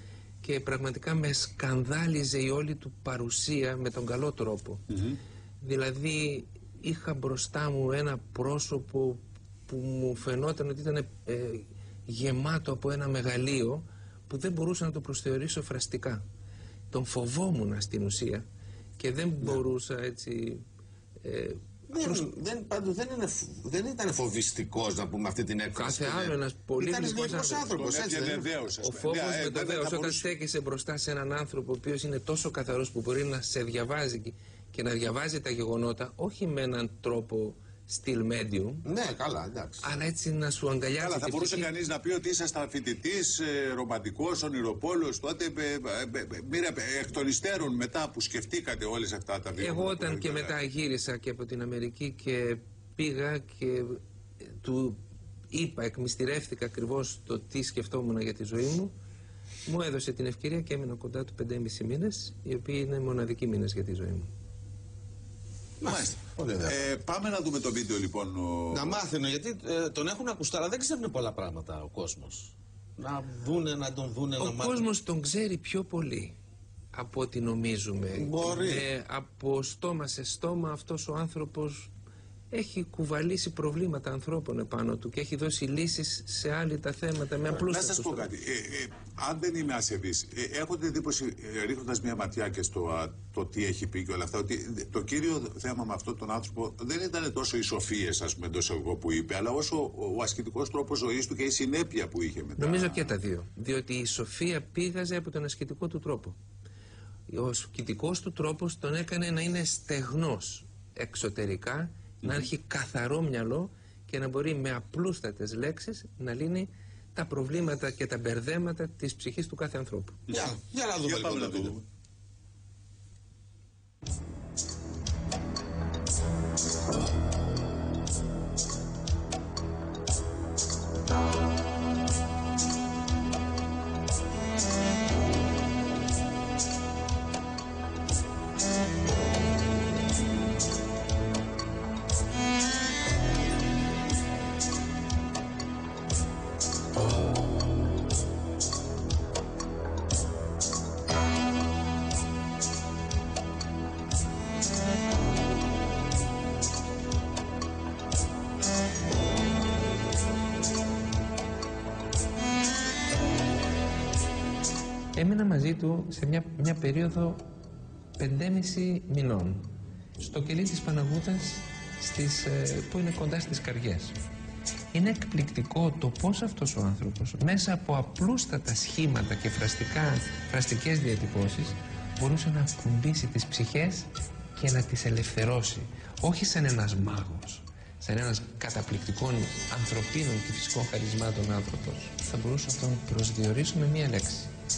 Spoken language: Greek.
και πραγματικά με σκανδάλιζε η όλη του παρουσία με τον καλό τρόπο. Δηλαδή, είχα μπροστά μου ένα πρόσωπο που μου φαινόταν ότι ήταν ε, γεμάτο από ένα μεγαλείο που δεν μπορούσα να το προσθεωρήσω φραστικά. Τον φοβόμουν στην ουσία και δεν μπορούσα έτσι... ε, Δεν, δεν, πάντως δεν, είναι, φ- δεν ήταν φοβιστικός να πούμε αυτή την έκφραση. Κάθε άλλος ένας πολύ Ήταν γλυκός γλυκός άνθρωπος. άνθρωπος, έτσι. Έπιανε δεν είναι; δέος, ας Ο πούμε. φόβος Ναι, ε, με το βέβαια δέος, θα όταν μπορούσε- στέκεσαι μπροστά σε έναν άνθρωπο ο οποίος είναι τόσο καθαρός που μπορεί να σε διαβάζει και- και να διαβάζει τα γεγονότα, όχι με έναν τρόπο στυλ medium, Ναι, καλά, εντάξει. αλλά έτσι να σου αγκαλιάζει. Καλά, θα την μπορούσε ψυχή. κανείς να πει ότι ήσασταν φοιτητής, ε, ρομαντικός, ονειροπόλος. Τότε, ε, ε, ε, ε, μοίρα, ε, εκ των υστέρων, μετά που σκεφτήκατε όλες αυτά τα βήματα. Εγώ που όταν και λέγατε, μετά γύρισα και από την Αμερική και πήγα και ε, του είπα, εκμυστηρεύτηκα ακριβώς το τι σκεφτόμουν για τη ζωή μου, μου έδωσε την ευκαιρία και έμεινα κοντά του 5,5 μήνες, οι οποίοι είναι μοναδικοί μήνες για τη ζωή μου. Μάλιστα. Πολύ ωραία. Ε, πάμε να δούμε το βίντεο λοιπόν. Ο... Να μάθαινε, γιατί ε, τον έχουν ακουστά, αλλά δεν ξέρουν πολλά πράγματα ο κόσμος. Να δούνε, να τον δούνε, να Ο μάθουν. κόσμος τον ξέρει πιο πολύ από ό,τι νομίζουμε. Μπορεί. Ε, από στόμα σε στόμα αυτός ο άνθρωπος έχει κουβαλήσει προβλήματα ανθρώπων επάνω του και έχει δώσει λύσεις σε άλλα τα θέματα με Να απλούστατους σας πω τρόπους. κάτι. Ε, ε, αν δεν είμαι ασεβής, ε, έχω την εντύπωση, ε, ρίχνοντας μια ματιά και στο α, το τι έχει πει και όλα αυτά, ότι το κύριο θέμα με αυτόν τον άνθρωπο δεν ήταν τόσο οι σοφίες, ας πούμε, εντός εγώ που είπε, αλλά όσο ο, ο ασκητικός τρόπος ζωής του και η συνέπεια που είχε μετά. Νομίζω και τα δύο. Διότι η σοφία πήγαζε από τον ασκητικό του τρόπο. Ο ασκητικός του τρόπος τον έκανε να είναι στεγνός εξωτερικά, να έχει καθαρό μυαλό και να μπορεί με απλούστατες λέξεις να λύνει τα προβλήματα και τα μπερδέματα της ψυχής του κάθε ανθρώπου. Για, για να δούμε Για λοιπόν πάμε το να βίντεο. Δούμε. Έμεινα μαζί του σε μια, μια περίοδο 5,5 μηνών στο κελί της Παναγούδας στις, ε, που είναι κοντά στις καριές. Είναι εκπληκτικό το πώς αυτός ο άνθρωπος μέσα από απλούστατα σχήματα και φραστικά, φραστικές διατυπώσεις μπορούσε να ακουμπήσει τις ψυχές και να τις ελευθερώσει. Όχι σαν ένας μάγος, σαν ένας καταπληκτικών ανθρωπίνων και φυσικών χαρισμάτων άνθρωπος. Θα μπορούσα να τον προσδιορίσω με μία λέξη